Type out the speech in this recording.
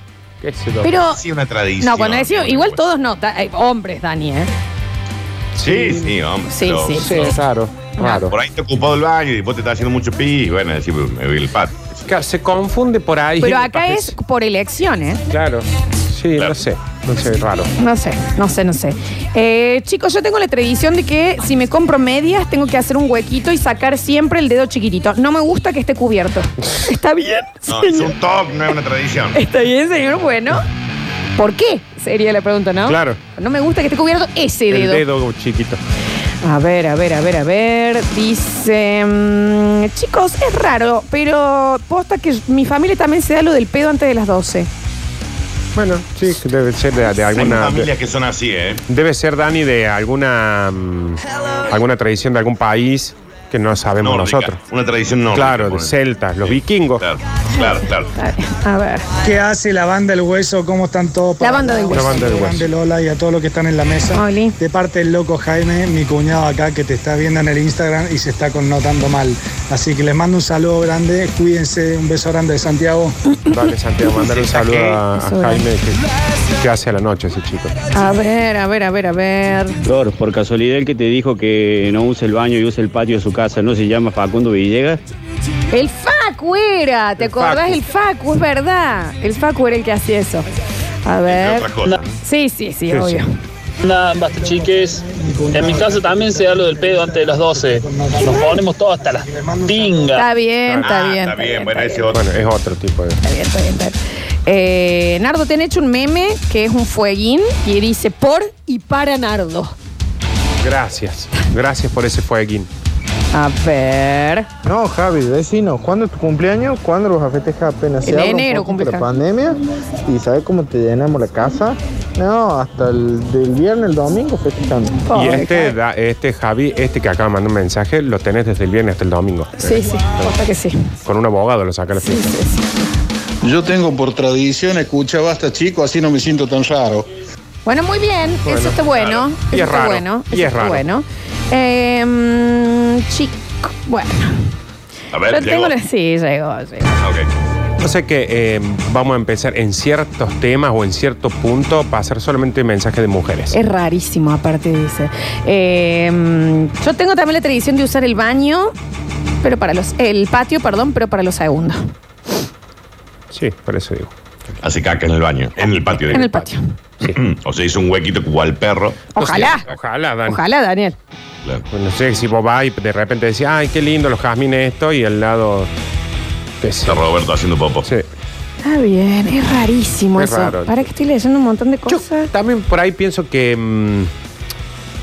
Qué sé yo. Pero, Sí, una tradición. no, cuando decimos, Bueno, igual pues. todos no, ta- eh, hombres, Dani, ¿eh? Sí, sí, hombre. Sí, pero- sí. Sí, es raro, Ah. raro. Por ahí te ocupado el baño y vos te estás haciendo mucho pi y bueno, decir, me voy al patio. Claro, se confunde por ahí. Pero me acá es parece. por elección, ¿eh? Claro. Sí, no sé. No sé, raro. No sé, no sé, no sé. Eh, chicos, yo tengo la tradición de que si me compro medias, tengo que hacer un huequito y sacar siempre el dedo chiquitito. No me gusta que esté cubierto. ¿Está bien, No, es señor? un top, no es una tradición. ¿Está bien, señor? Bueno. ¿Por qué? Sería la pregunta, ¿no? Claro. No me gusta que esté cubierto ese El dedo. dedo chiquito. A ver, a ver, a ver, a ver. Dice. mm, chicos, es raro, pero posta que mi familia también se da lo del pedo antes de las 12. Bueno, sí, que debe ser de, de Hay alguna. familias que son así, ¿eh? Debe ser, Dani, de alguna mm, alguna tradición de algún país que no sabemos Nórdica, nosotros. Una tradición no. Claro, de celtas, los vikingos. Claro, claro, claro. A ver. ¿Qué hace la banda El Hueso? ¿Cómo están todos? La banda del hueso. La banda del hueso. Grande Lola y a todos los que están en la mesa. Oli. De parte del loco Jaime, mi cuñado acá que te está viendo en el Instagram y se está connotando mal. Así que les mando un saludo grande, cuídense, un beso grande de Santiago. Dale, Santiago, mandar un saludo a, a Jaime que, que hace a la noche ese chico. A ver, a ver, a ver, a ver. Flor, por casualidad el que te dijo que no use el baño y use el patio de su casa, ¿no se llama Facundo Villegas? El Facu era, ¿te El acordás? Facu. El Facu, es verdad. El Facu era el que hacía eso. A ver. Otra cosa. Sí, sí, sí, Sí, obvio. Nada, basta chiques. En mi casa también se da lo del pedo antes de las 12. Nos ponemos todos hasta las Está pingas. bien, está Ah, bien. Está bien, bueno, ese otro. Bueno, es otro tipo de. Está bien, está bien, está bien. Eh, Nardo, te han hecho un meme que es un fueguín y dice por y para Nardo. Gracias. Gracias por ese fueguín. A ver. No, Javi, vecino, ¿cuándo es tu cumpleaños? ¿Cuándo los vas a festejar apenas En abra un enero poquito cumple la Javi. pandemia? ¿Y sabes cómo te llenamos la casa? No, hasta el del viernes, el domingo festejando. Y este, da- este Javi, este que acaba de mandar un mensaje, lo tenés desde el viernes hasta el domingo. Sí, sí, posta que sí. Con un abogado lo saca la fiesta. Yo tengo por tradición escuchar basta chico, así no me siento tan raro. Bueno, muy bien. Bueno, eso está bueno. claro. Y Eso es está raro. bueno. Y eso es está raro. bueno. Eh, mm, chico. Bueno. A Lo Ah, ver, tengo en- Sí, llegó, llegó. O sea que eh, vamos a empezar en ciertos temas o en cierto punto pasar solamente mensajes de mujeres. Es rarísimo, aparte dice. Eh, mm, yo tengo también la tradición de usar el baño, pero para los. El patio, perdón, pero para los segundos. Sí, por eso digo. Hace caca en el baño, en el patio. En el patio. o se hizo un huequito cual perro. Ojalá. Ojalá, Dani. Ojalá, Daniel. No sé si vos vas y de repente decís, ay, qué lindo los jazmines esto, y al lado. Está Roberto haciendo popo. Sí. Está bien, es rarísimo Es eso. raro. Para que estoy leyendo un montón de cosas. También por ahí pienso que. mm,